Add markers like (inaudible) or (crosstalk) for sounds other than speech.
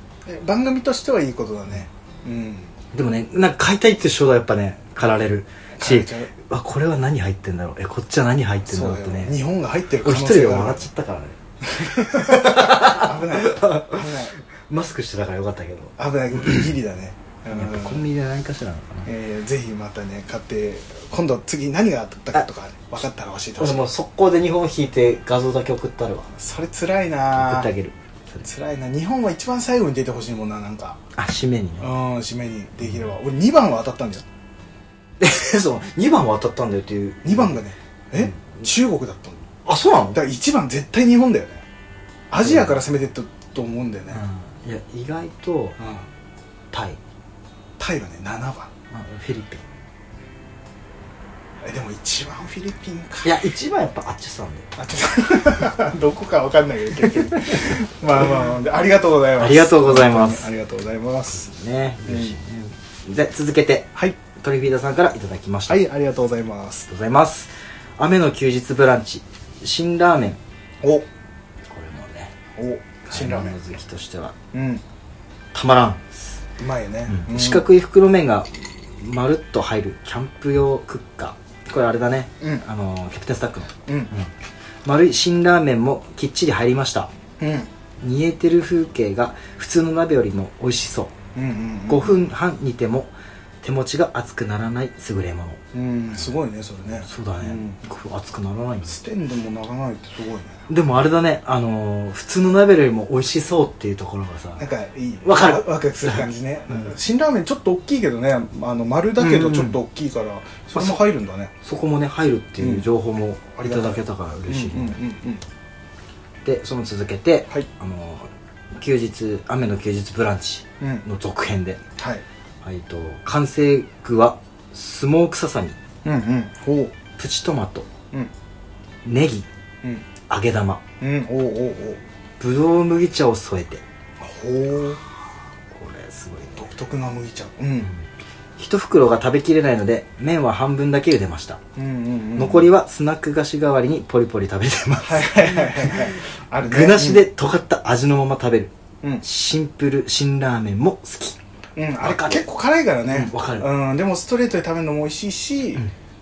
れはえ番組としてはいいことだねうんでもねなんか買いたいっていう衝動はやっぱね駆られる買しえちゃうわこれは何入ってんだろうえこっちは何入ってんだそうろうっだてよ、ね日本が入ってる可俺能一人性でがあ笑るっちゃったからね危ない危ないマスクしてたからよかったけど危ないギリギリだね、うんやっぱコンビニで何かしらなのかなえーぜひまたね買って今度次何が当たったかとかね分かったら教えてほし俺いもう速攻で日本引いて画像だけ送ったるわそれ辛い送なってあげるそれ辛いな日本は一番最後に出てほしいもんななんかあ締めにうんね締めにできれば俺2番は当たったんだよ (laughs) そう2番は当たったんだよっていう2番がねえ、うん中国だったのあそうなのだから1番絶対日本だよねアジアから攻めてったと思うんだよね、うんいや意外とうんタイタイがね7番あフィリピンえでも一番フィリピンかいや一番やっぱあっちさんだよあちょっと (laughs) どこかわかんないけど結局まあまあまあでありがとうございますありがとうございます本当にありがとうございますねうんよしで続けてはいトリフィーダさんからいただきましたはいありがとうございますありがとうございます雨の休日ブランチ辛ラーメンこおおれもね辛ラーメ買い物好きとしてはンうんたまらん、うまいよね、うん四角い袋麺がまるっと入るキャンプ用クッカーこれあれだね、うんあのキャプテンスタックの、うん丸い辛ラーメンもきっちり入りましたうん煮えてる風景が普通の鍋よりも美味しそううんうん5分半煮ても手持ちが熱くならない優れものうんすごいねそれねそうだね、ん熱くならないんですステンでもならないってすごいねでもあれだね、あのー普通の鍋よりも美味しそうっていうところがさなん、かいいわかるワワクワクする感じね、うん辛ラーメンちょっと大きいけどねあの丸だけうんうどんちょっと大きいから、それも入るんだねそこもね、入るっていう情報もうんいただけたから嬉しいね。うんうんうんで、その続けて、はいあのー休日、雨の休日ブランチうんうんの続編で、はいえっと、完成具は、スモークササミ、うんうんおうプチトマト、うんネギ、うん揚げ玉、うんおうおうぶどう麦茶を添えて。おうほうこれすごいね。独特な麦茶うん一袋が食べきれないので、麺は半分だけ茹でました。うんうんうん残りはスナック菓子代わりにポリポリ食べてます。はいはいはいはいはいあるね具なしで尖った味のまま食べるうんシンプル辛ラーメンも好きうんあれわかる結構辛いからねうんわかるうんでもストレートで食べるのも美味しいしうん